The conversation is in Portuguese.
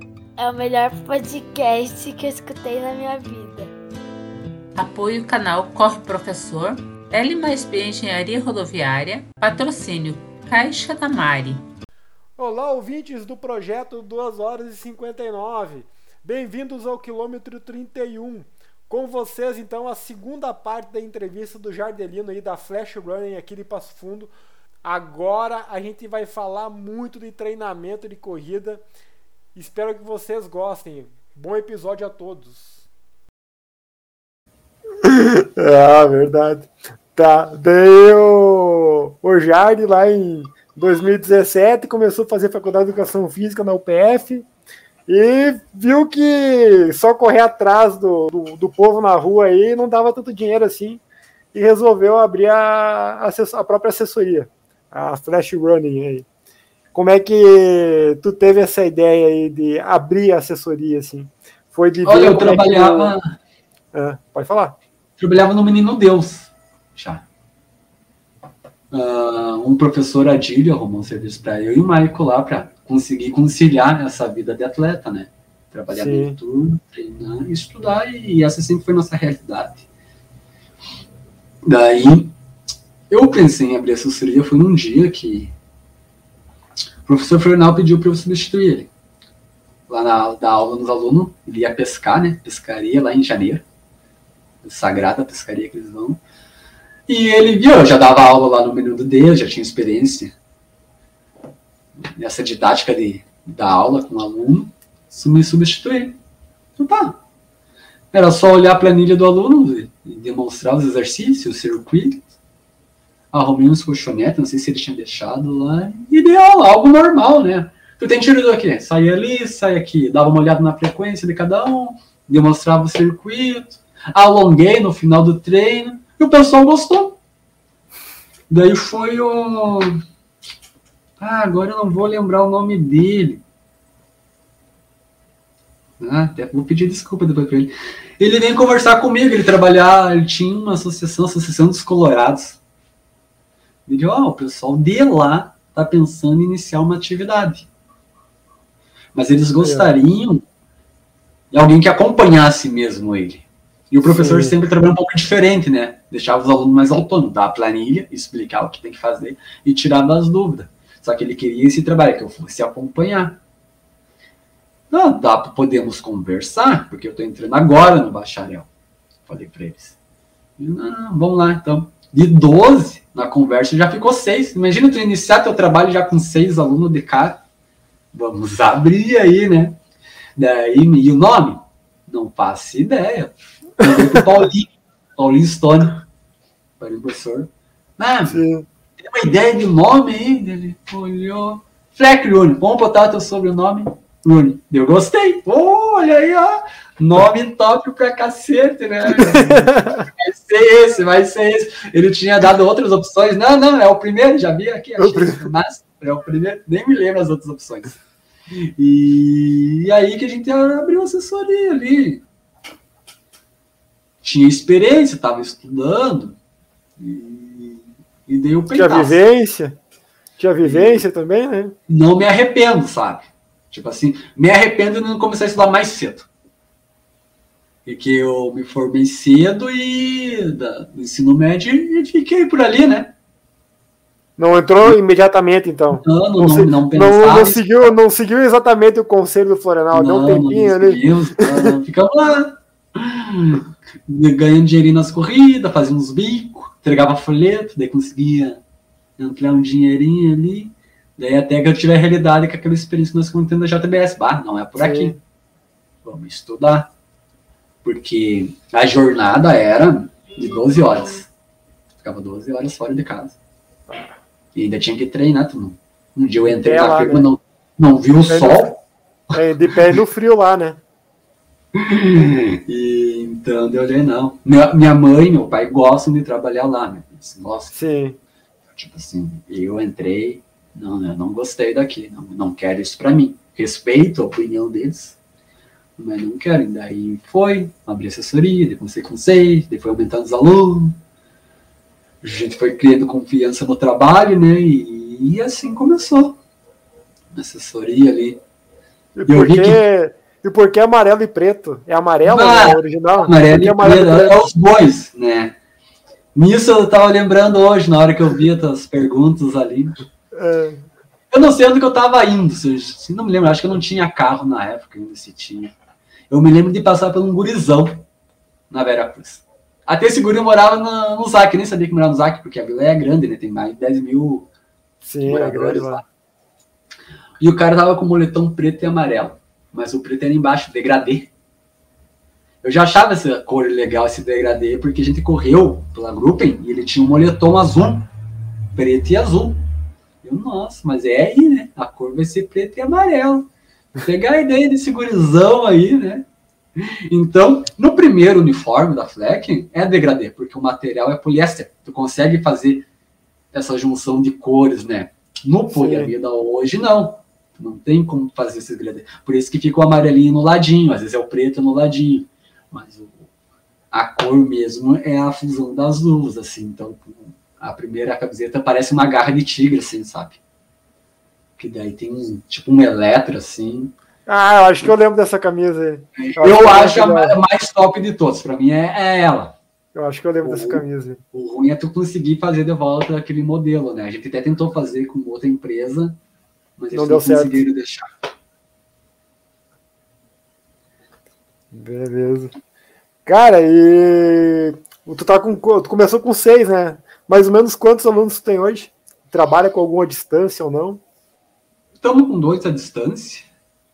É o melhor podcast que eu escutei na minha vida. Apoio canal Corre Professor, L mais B Engenharia Rodoviária, patrocínio Caixa da Mari. Olá, ouvintes do projeto 2 horas e 59. Bem-vindos ao quilômetro 31. Com vocês, então, a segunda parte da entrevista do Jardelino aí da Flash Running aqui de Passo Fundo. Agora a gente vai falar muito de treinamento de corrida. Espero que vocês gostem. Bom episódio a todos. ah, verdade. Tá, daí o, o Jardim lá em 2017 começou a fazer faculdade de educação física na UPF e viu que só correr atrás do, do, do, povo na rua aí não dava tanto dinheiro assim e resolveu abrir a, a, a, própria assessoria, a Flash Running aí. Como é que tu teve essa ideia aí de abrir a assessoria assim? Foi de Olha, eu trabalhava. É pode falar. Trabalhava no Menino Deus, já. Uh, um professor Adílio arrumou um serviço para eu e o Maico lá para conseguir conciliar essa vida de atleta, né? Trabalhar bem tudo, treinar, estudar, e essa sempre foi nossa realidade. Daí, eu pensei em abrir assessoria, foi num dia que o professor Fernal pediu para eu substituir ele. Lá na da aula nos alunos, ele ia pescar, né? Pescaria lá em janeiro. Sagrada pescaria que eles vão. E ele viu, eu já dava aula lá no Menudo dele, já tinha experiência nessa didática de, da aula com o aluno, me substituir. Então tá. Era só olhar a planilha do aluno e demonstrar os exercícios, o circuito. Arrumei uns colchonetes, não sei se ele tinha deixado lá, e dei aula, algo normal, né? Tu tem tiro daqui, sai ali, sai aqui, dava uma olhada na frequência de cada um, demonstrava o circuito, alonguei no final do treino, e o pessoal gostou. Daí foi o ah, agora eu não vou lembrar o nome dele. Ah, até vou pedir desculpa depois para ele. Ele veio conversar comigo, ele trabalhar, ele tinha uma associação, Associação dos Colorados. Ele ó, oh, o pessoal de lá tá pensando em iniciar uma atividade. Mas eles gostariam de alguém que acompanhasse mesmo ele. E o professor Sim. sempre trabalha um pouco diferente, né? Deixava os alunos mais autônomos, dar a planilha, explicar o que tem que fazer e tirar das dúvidas. Só que ele queria esse trabalho, que eu fosse acompanhar. Não, dá, podemos conversar, porque eu estou entrando agora no bacharel. Falei para eles. Não, não, vamos lá então. De 12 na conversa já ficou seis. Imagina tu iniciar teu trabalho já com seis alunos de cara. Vamos abrir aí, né? Daí, e o nome? Não faço ideia. Paulinho, Paulinho Stone, professor. Ah, Sim tem uma ideia de nome aí? Ele olhou. Fleck Rooney, vamos botar teu sobrenome? Rooney. Eu gostei. Oh, olha aí, ó. Nome top pra cacete, né? vai ser esse, vai ser esse. Ele tinha dado outras opções. Não, não, é o primeiro, já vi aqui. Achei, mas é o primeiro, nem me lembro as outras opções. E, aí que a gente abriu assessoria ali. Tinha experiência, estava estudando. E e dei o peitaço. Tinha vivência? Tinha vivência e também, né? Não me arrependo, sabe? Tipo assim, me arrependo de não começar a estudar mais cedo. E que eu me formei cedo e da, do ensino médio e fiquei por ali, né? Não entrou imediatamente, então. Não, não, não, não, não, não seguiu, não seguiu exatamente o conselho do Florenal, deu um tempinho ali. Não, ficamos lá. Ganhando dinheirinho nas corridas, fazendo uns bicos entregava folheto, daí conseguia entrar um dinheirinho ali. Daí até que eu tive a realidade com aquela experiência que nós contamos da JBS. Bah, não é por Sim. aqui. Vamos estudar. Porque a jornada era de 12 horas. Ficava 12 horas fora de casa. E ainda tinha que treinar. Tu Um dia eu entrei na firma, né? não, não vi o sol. É, de pé no frio lá, né? e, então eu olhei, não. Minha, minha mãe e meu pai gostam de trabalhar lá, né? Nossa. Sim. Tipo assim, eu entrei, não, eu não gostei daqui, não, não quero isso para mim. Respeito a opinião deles, mas não quero. Daí foi, abri assessoria, depois com seis, depois aumentando os alunos. A gente foi criando confiança no trabalho, né? E, e assim começou. Assessoria ali. E Eu por vi que, e por que amarelo e preto? É amarelo Ah, né, o original? Amarelo e amarelo preto, é os dois, né? Nisso eu tava lembrando hoje, na hora que eu vi as perguntas ali. É, Eu não sei onde que eu tava indo, se, se não me lembro, acho que eu não tinha carro na época ainda se tinha. Eu me lembro de passar por um gurizão na Vera Cruz. Até esse guri morava no, no ZAC, eu nem sabia que morava no ZAC, porque a vila é grande, né? Tem mais de 10 mil sim, é moradores grande lá. lá. E o cara tava com moletom preto e amarelo. Mas o preto era embaixo, degradê. Eu já achava essa cor legal, esse degradê, porque a gente correu pela Gruppen e ele tinha um moletom azul, preto e azul. Eu, nossa, mas é aí, né? A cor vai ser preto e amarelo. Pegar a ideia desse gurizão aí, né? Então, no primeiro uniforme da Fleck é degradê, porque o material é poliéster. Tu consegue fazer essa junção de cores, né? No poliamida hoje, não. Não tem como fazer esse degradê. Por isso que fica o amarelinho no ladinho, às vezes é o preto no ladinho. Mas o- a cor mesmo é a fusão das luvas, assim. Então, a primeira camiseta parece uma garra de tigre, assim, sabe? Que daí tem um, tipo um eletro, assim. Ah, eu acho que eu lembro dessa camisa aí. Eu, que acho a lembro ma- dela. mais top de todos. Pra mim é, é ela. Eu acho que eu lembro dessa Uhum. camisa. O ruim é tu conseguir fazer de volta aquele modelo, né? A gente até tentou fazer com outra empresa, mas Não eles deu não certo. deixar. Beleza. Cara, e tu tá com tu começou com seis, né? Mais ou menos quantos alunos tu tem hoje? Trabalha com alguma distância ou não? Estamos com dois à distância,